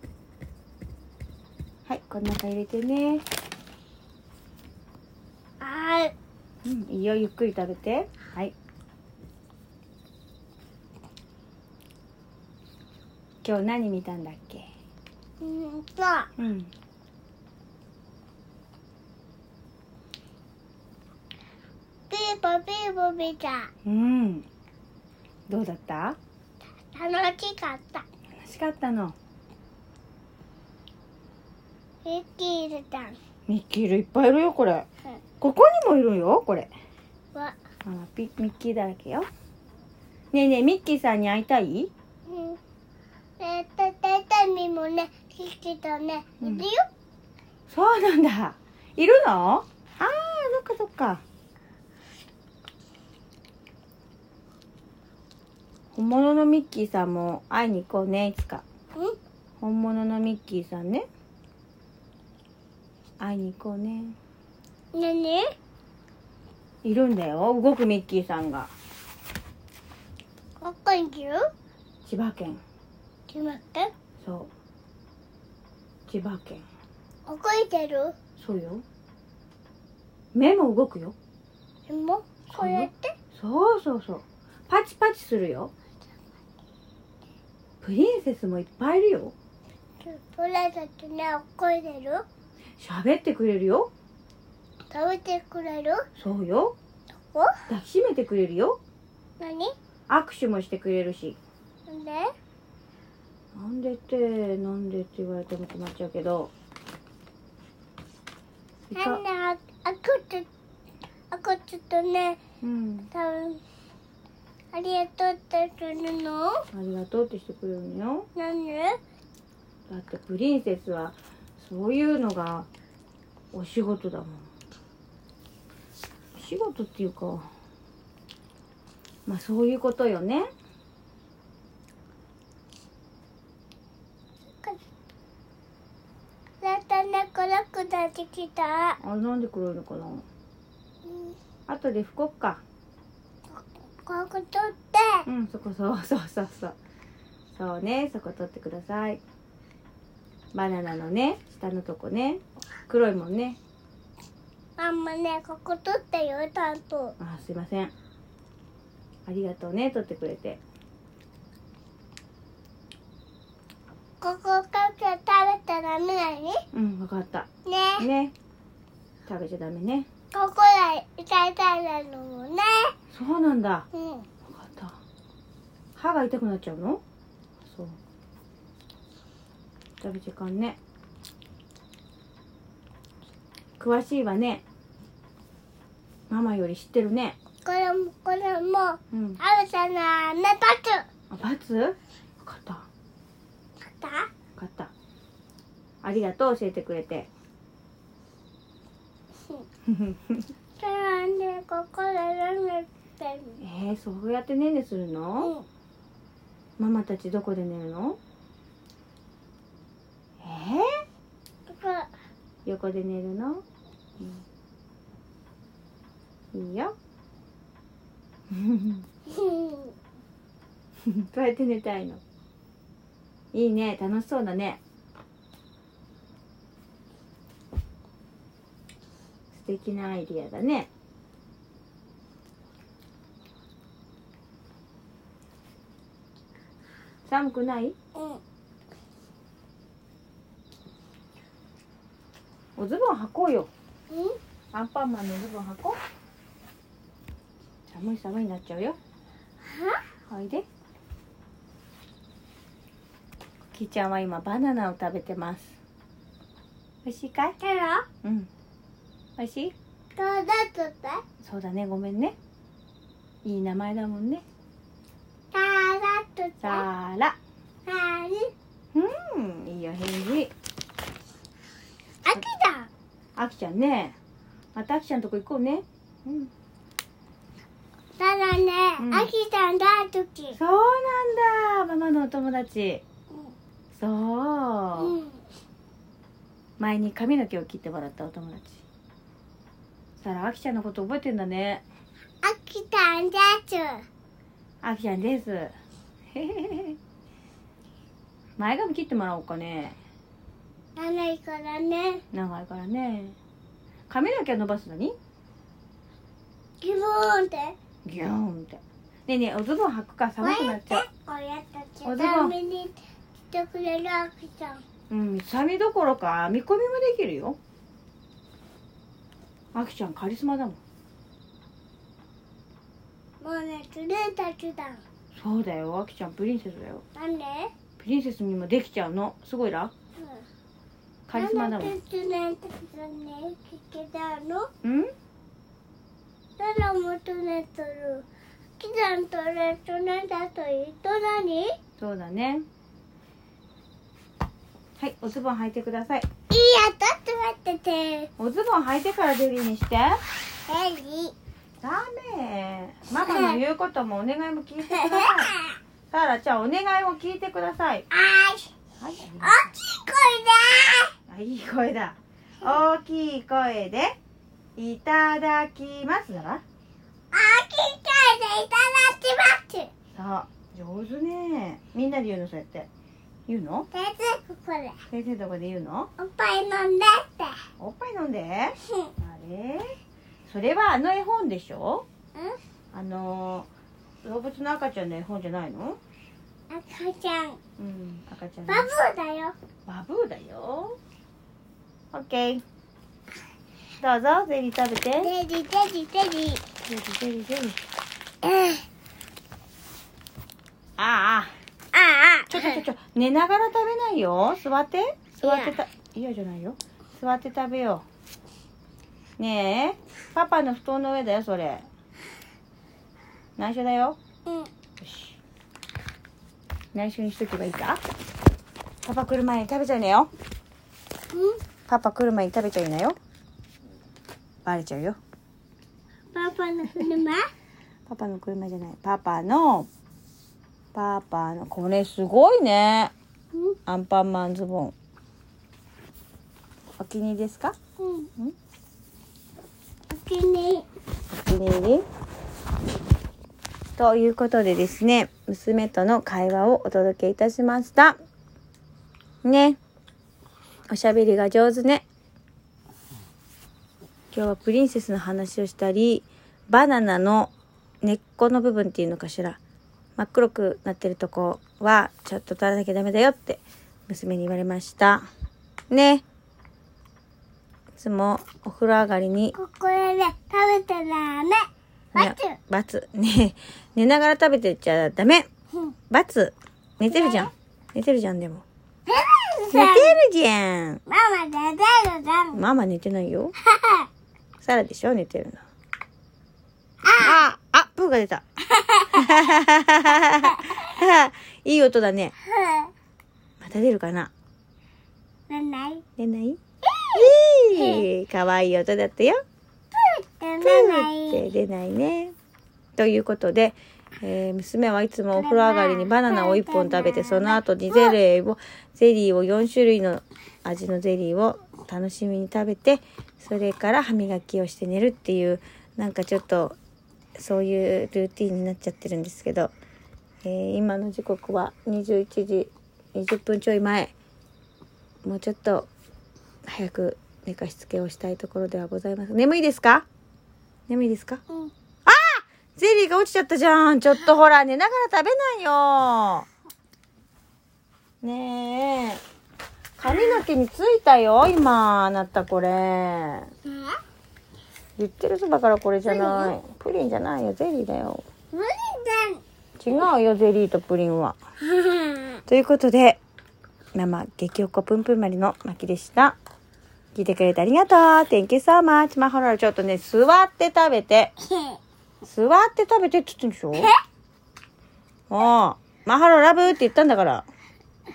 はいこの中入れてねはい。うんいいよゆっくり食べてはい今日何見たんだっけうんと、あうんピーポピーポピーちゃん。うんどうだった楽しかった。楽しかったのミッキールちゃん。ミッキーいるいっぱいいるよこれうここにもいるよこれんわ、あピミッキーだらけよねえねえミッキーさんに会いたいうん。えっと、ててみもね、キキとね、いるよ。そうなんだいるのあーそっかそっか本物のミッキーさんも会いに行こうねいつかうん。本物のミッキーさんね会いに行こうねねねいるんだよ動くミッキーさんがどこにいる千葉県ちょっと待って。そう千葉県どこにいてるそうよ目も動くよでも、こうやって。そうそうそうパチパチするよプリンセスもいっぱいいるよプレゼントね、怒いでる喋ってくれるよ食べてくれるそうよお抱きしめてくれるよ何握手もしてくれるしなんでなんでってなんでって言われても困っちゃうけどいなかんであ、あこち、あこちとね、うん多分ありがとうってするのありがとうってしてくれるのよなんでだってプリンセスはそういうのがお仕事だもんお仕事っていうかまあそういうことよねだったね、暗くなってきた。あなんで黒いのかなうん後で拭こっかこういうことって、うんそこそうそうそうそうそうねそこ取ってくださいバナナのね下のとこね黒いもんねママね、ここ取ってよ、ちゃんと。あすいませんありがとうね取ってくれてここから食べたらダメなのにね。うんわかったね食べちゃダメねここが痛い痛いなのもね。そうなんだうん。分かった歯が痛くなっちゃうのそう食べちゃいかんね詳しいわねママより知ってるねこれも、これも、うんあるじゃない、目立つ。あバツ分かった分だかったありがとう教えてくれてそれはね、ここで飲めてる。えー、そうやってねんねするの、うん。ママたちどこで寝るのえー、ここ、横で寝るの、いいようん。そうやって寝たいのいいね楽しそうだね素敵なアイディアだね寒くないうん。おズボン履こうようん。アンパンマンのズボン履こう寒い寒いになっちゃうよおいでキイちゃんは今バナナを食べてます美味しいかいだよ。うん美味しいどうだっとって。そうだねごめんねいい名前だもんねさあだっとって。ささーらあに。うんいいよ返事あきだ。あきちゃんねまたあきちゃんとこ行こうねうんただね、うんあきだんだとき。そうなんだママのお友達そう、うん。前に髪の毛を切ってもらったお友達さらあきちゃんのこと覚えてんだねあきだんだと。あきちゃんです 前髪切ってもらおうかね長いからね長いからね髪だけは伸ばすのにギブーンってギューンってねえねえおズボン履くから寒くなっちゃうこうやってお手ズボン紙にしてくれるあきちゃんうん見サみどころか見込みもできるよあきちゃんカリスマだもんもうねずるいたちだそうだよあきちゃんプリンセスだよなんでプリンセスにもできちゃうのすごいらカリスマだもなんんでずるいたちだね聞けたのうんただもとねとるきちゃんとねとねだと言うと何いいそうだねはいおズボン履いてくださいやだって待っててえおズボン履いてからデビューにしていダメママの言うこともお願いも聞いて くださいサーラちゃんお願いを聞いてくださいあいはい大きい声あいい声だ大きい声でいただきますだなだ大きい声でいただきますさあ上手ねみんなで言うのそうやって言うの先生これ先生のとこで言うのおっぱい飲んでっておっぱい飲んであれそれはあの絵本でしょうあのー動物の赤ちゃんの絵本じゃないのん赤ちゃんうん赤ちゃんのバブーだよバブーだよオッケーどうぞゼリー食べてデリデリデリゼリーゼリーゼリーうんああああちょっとちょっと寝ながら食べないよ座って座ってたいやじゃないよ座って食べようねえパパの布団の上だよそれ内緒だようんよし内緒にしとけばいいかパパ来る前に食べちゃいなよパパ来る前に食べちゃいなよバレちゃうよパパの車パパの車じゃないパパのパパのこれすごいねうんアンパンマンズボンお気に入りですかうんお気に入りお気に入りということでですね娘との会話をお届けいたしましたねおしゃべりが上手ね今日はプリンセスの話をしたりバナナの根っこの部分っていうのかしら真っ黒くなってるとこはちょっと取らなきゃダメだよって娘に言われましたねいつもお風呂上がりにここでね食べたらねバツね罰。 ねえ寝ながら食べてちゃダメ。うん罰。寝てるじゃん。寝てるじゃん、でも。うん寝てるじゃん。ママ出てるだんママ寝てない よ。サラでしょ、寝てるの。ああ、あ、プーが出た。 いい音だね。また出るかな。なんない出ないえいかわいい音だったよ。なんプーなっいて出ないね。ということで、えー娘はいつもお風呂上がりにバナナを1本食べて、その後にゼリーを、ゼリーを4種類の味のゼリーを楽しみに食べて、それから歯磨きをして寝るっていう、なんかちょっと、そういうルーティンになっちゃってるんですけど、えー今の時刻は21時20分ちょい前。もうちょっと早く寝かしつけをしたいところではございます。眠いですか眠いですかうんゼリーが落ちちゃったじゃん。ちょっとほら、寝ながら食べないよ。ねえ。髪の毛についたよ、今。あなたこれ。言ってるそばからこれじゃない。プリンじゃないよ、ゼリーだよ。無理違うよ、ゼリーとプリンは。だんということで、ママ、激おこぷんぷんまりのまきでした。聞いてくれてありがとう。Thank you so much. まほら、ちょっとね、座って食べて。座って食べてって言ってんでしょおうマハロラブって言ったんだから。